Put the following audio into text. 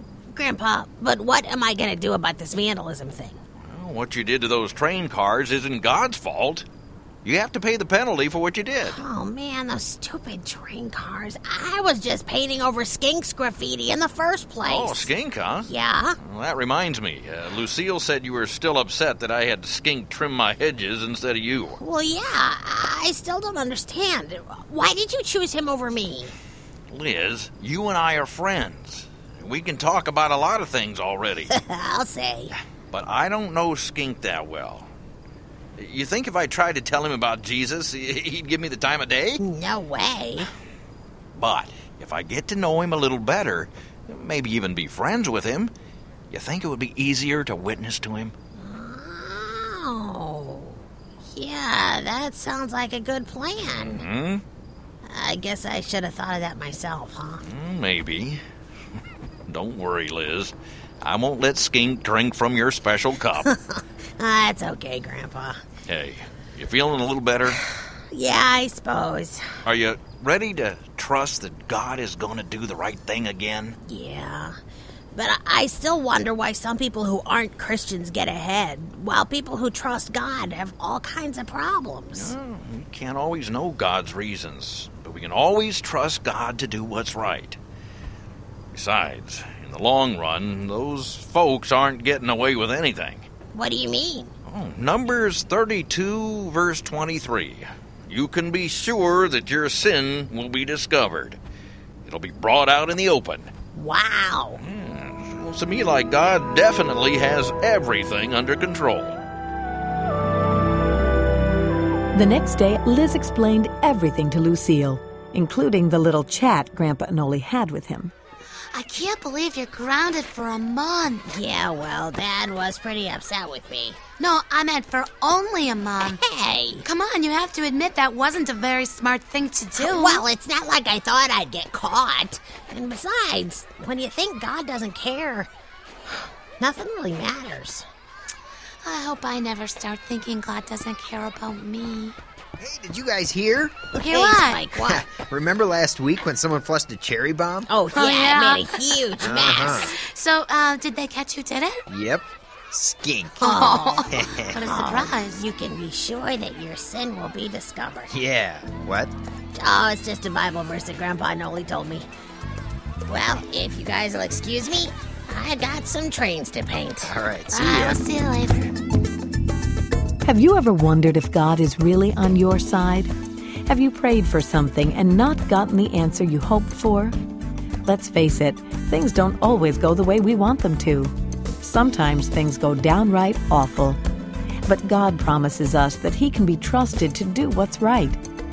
Grandpa, but what am I going to do about this vandalism thing? Well, What you did to those train cars isn't God's fault. You have to pay the penalty for what you did. Oh man, those stupid train cars. I was just painting over Skink's graffiti in the first place. Oh, skink, huh? Yeah. Well, that reminds me. Uh, Lucille said you were still upset that I had skink trim my hedges instead of you. Well, yeah, I still don't understand. Why did you choose him over me? Liz, you and I are friends. We can talk about a lot of things already. I'll say. but I don't know Skink that well. You think if I tried to tell him about Jesus, he'd give me the time of day? No way. But if I get to know him a little better, maybe even be friends with him, you think it would be easier to witness to him? Oh. Yeah, that sounds like a good plan. Hmm? I guess I should have thought of that myself, huh? Maybe. don't worry, Liz. I won't let Skink drink from your special cup. That's okay, Grandpa. hey, you feeling a little better? Yeah, I suppose. Are you ready to trust that God is going to do the right thing again? Yeah. But I- I still wonder why some people who aren't Christians get ahead, while people who trust God have all kinds of problems. We can't always know God's reasons, but we can always trust God to do what's right. Besides, in the long run, those folks aren't getting away with anything. What do you mean? Oh, Numbers 32, verse 23. You can be sure that your sin will be discovered. It'll be brought out in the open. Wow. Sounds to me like God definitely has everything under control. The next day, Liz explained everything to Lucille, including the little chat Grandpa Noli had with him. I can't believe you're grounded for a month. Yeah, well, Dad was pretty upset with me. No, I meant for only a month. Hey! Come on, you have to admit that wasn't a very smart thing to do. Well, it's not like I thought I'd get caught. And besides, when you think God doesn't care, nothing really matters. I hope I never start thinking God doesn't care about me. Hey, did you guys hear? Okay, Hey, what? Spike, what? Remember last week when someone flushed a cherry bomb? Oh, yeah, Oh, yeah. I made a huge mess. So, uh, did they catch who did it? Yep. Skink. What a surprise. You can be sure that your sin will be discovered. Yeah. What? Oh, it's just a Bible verse that Grandpa Noli told me. Well, if you guys will excuse me, I got some trains to paint. All right. See Bye, ya. I'll see you later. Have you ever wondered if God is really on your side? Have you prayed for something and not gotten the answer you hoped for? Let's face it, things don't always go the way we want them to. Sometimes things go downright awful. But God promises us that He can be trusted to do what's right.